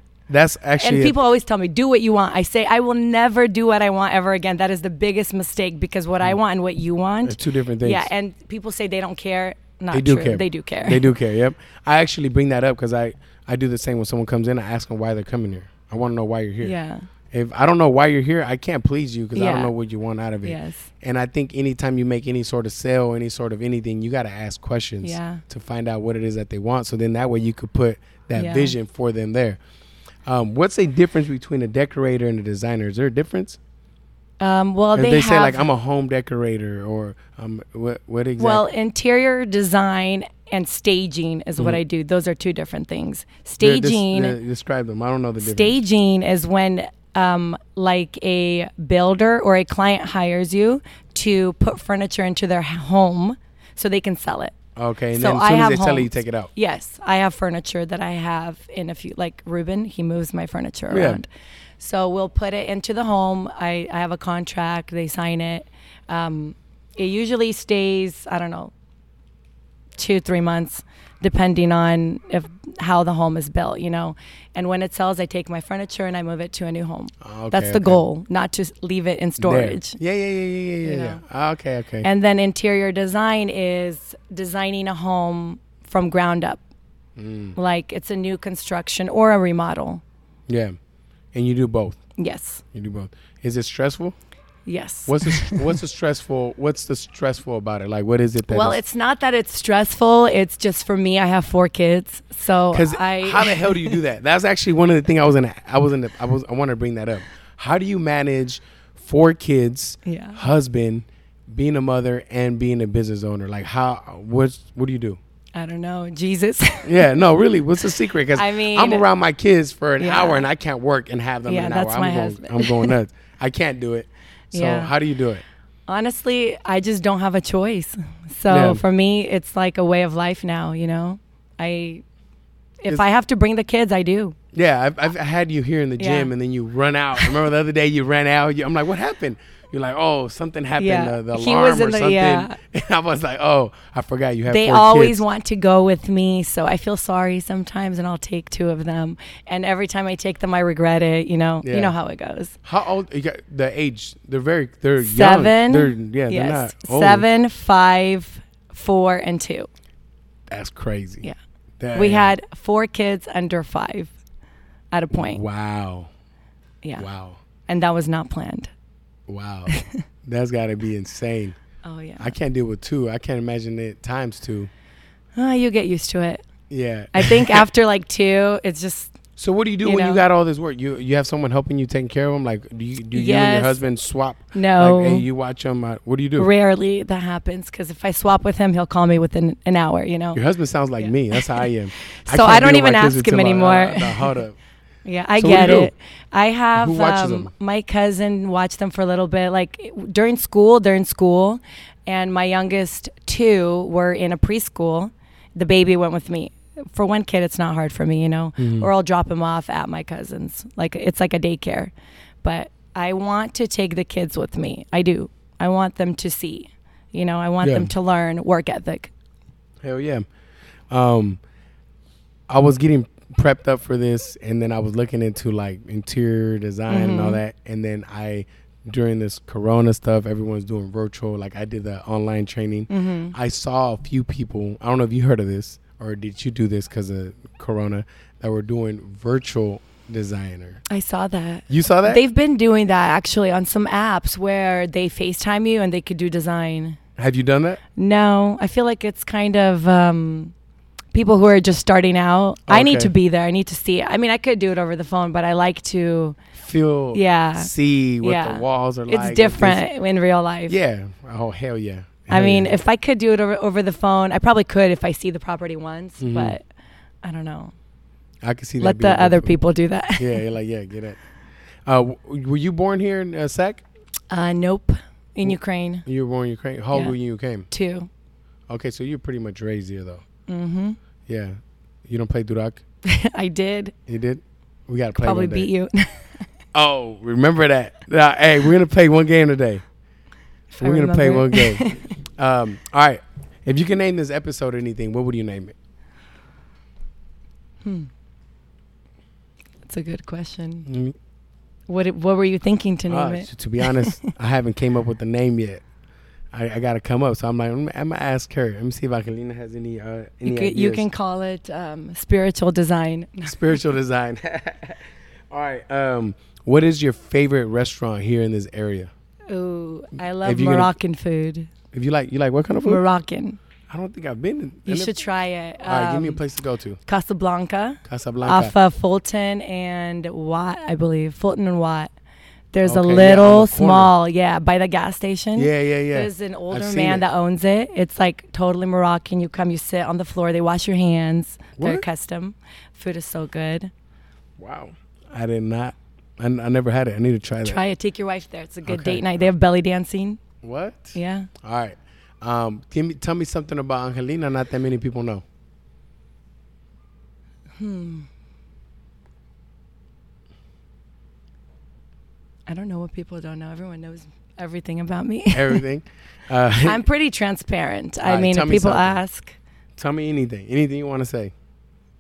That's actually And a- people always tell me, do what you want. I say, I will never do what I want ever again. That is the biggest mistake because what I mm. want and what you want. two different things. Yeah. And people say they don't care. Not they do true. care. They do care. They do care. Yep. I actually bring that up because I I do the same when someone comes in. I ask them why they're coming here. I want to know why you're here. Yeah. If I don't know why you're here, I can't please you because I don't know what you want out of it. Yes. And I think anytime you make any sort of sale, any sort of anything, you got to ask questions Yeah. to find out what it is that they want. So then that way you could put that Yeah. vision for them there. Um, what's the difference between a decorator and a designer? Is there a difference? Um, well, they, they, have, say like I'm a home decorator or um, what what exactly? Well, interior design and staging is what Mhm. I do. Those are two different things. Staging, there- describe them. I don't know the difference. staging is when um, like a builder or a client hires you to put furniture into their home so they can sell it. Okay, and So then as I soon as have they sell it, you homes. take it out. Yes, I have furniture that I have in a few, like Ruben, he moves my furniture Yeah. around. So we'll put it into the home. I, I have a contract, they sign it. Um, it usually stays, I don't know, two, three months, depending on if how the home is built, you know. And when it sells, I take my furniture and I move it to a new home. Okay, That's the okay. goal, not to leave it in There. storage. Yeah, yeah, yeah, yeah, yeah, yeah. Yeah. Ah, Okay, okay. And then interior design is designing a home from ground up. Mm, Like it's a new construction or a remodel. yeah, and you do both. Yes. You do both. Is it stressful? Yes. What's the what's the stressful? What's the stressful about it? Like, what is it that? well, it's not that it's stressful. It's just for me. I have four kids, so because I. how the hell do you do that? That's actually one of the things I was in. I was in. The, I was. I want to bring that up. How do you manage four kids, Yeah. husband, being a mother, and being a business owner? Like, how? What's what do you do? I don't know. Jesus. Yeah, no, really. What's the secret? Because I mean- I'm around my kids for an Yeah. hour and I can't work and have them Yeah, an hour. that's I'm my going, husband. I'm going nuts. I can't do it. So Yeah. how do you do it? Honestly, I just don't have a choice. So Yeah. for me, it's like a way of life now. You know, I. If It's- I have to bring the kids, I do. Yeah, I've, I've had you here in the Yeah. gym and then you run out. Remember the other day you ran out? You, I'm like, what happened? You're like, oh, something happened. Yeah. Uh, the He alarm was or the- something. yeah. And I was like, oh, I forgot you have they always kids. want to go with me so i feel sorry sometimes and i'll take two of them and every time i take them i regret it you know Yeah. you know how it goes How old? You got the age. They're very. They're young. seven They're yeah. They're not old. seven five four and two That's crazy. Yeah. We had four kids under five at a point Wow. yeah Wow. and that was not planned Wow. That's got to be insane. oh yeah I can't deal with two. I can't imagine it times two. Ah, you get used to it Yeah. i think after like two it's just So what do you do you when you got all this work? You you have someone helping you taking care of them? Like do you do you and your husband swap? no Like hey, you watch them. Uh, what do you do? rarely that happens because if i swap with him he'll call me within an hour you know Your husband sounds like Yeah. me. That's how I am. So can't I don't even kids ask him until I- anymore. uh, uh, hold up. Yeah, I So get it. I have um, my cousin watch them for a little bit. Like during school, they're in school, and my youngest two were in a preschool. The baby went with me. For one kid, it's not hard for me, you know, Mhm. or I'll drop him off at my cousin's. Like it's like a daycare, but I want to take the kids with me. I do. I want them to see. You know, I want Yeah. them to learn work ethic. Hell yeah. Um, I was getting prepped up for this, and then I was looking into like interior design and all Mhm. that, and then I during this Corona stuff, everyone's doing virtual. Like I did the online training. hmm I saw a few people. I don't know if you heard of this or did you do this because of Corona that were doing virtual designer. I saw that. You saw that? They've been doing that actually on some apps where they FaceTime you and they could do design. Have you done that? No, I feel like it's kind of um, people who are just starting out. I need to be there. I need to see it. I mean, I could do it over the phone, but I like to. Feel, Yeah. see what Yeah. the walls are like. It's if different in real life. yeah. Oh hell yeah. I mean, yeah. if I could do it over, over the phone, I probably could if I see the property once, Mhm. but I don't know. I could see. Let the other difficult. people do that. yeah, you're like yeah, get it. Uh, w- were you born here in uh, Sac? Uh, nope. In W- Ukraine, You were born in Ukraine. How old Yeah. were you when you came? too. Okay, so you're pretty much raised here though. Hmm Yeah. You don't play Durak? I did. You did? We gotta play. Probably one day. beat you. Oh, remember that. Nah, hey, we're gonna play one game today. if we're gonna play one game. um, all right. If you can name this episode anything, what would you name it? Hmm. That's a good question. Mm, What What were you thinking to name uh, it? to, to be honest, I haven't came up with the name yet. I, I gotta come up, so I'm like, I'm, I'm gonna ask her. Let me see if Akalina has any uh, any You, could, you can call it um, spiritual design. spiritual design. all right. Um, what is your favorite restaurant here in this area? Ooh, I love you're gonna- Moroccan food. If you like, you like what kind of food? Moroccan. I don't think I've been. In, You should try it. All right, give me a Um, place to go to. Casablanca, Casablanca. off of Fulton and Watt, I believe. Fulton and Watt. There's a Okay, yeah, little the small, yeah, by the gas station. yeah, yeah, yeah. There's an older man it. that owns it. It's like totally Moroccan. You come, you sit on the floor. They wash your hands. They're What? custom. Food is so good. Wow. I did not I, I never had it. I need to try that. Try it. Take your wife there. It's a good Okay. date night. They have belly dancing. What? Yeah. All right. Um, give me, tell me something about Angelina. Not that many people know. I don't know what people don't know. Everyone knows everything about me. Everything. Uh, I'm pretty transparent. I Alright, mean, if me people something. ask, tell me anything. Anything you want to say.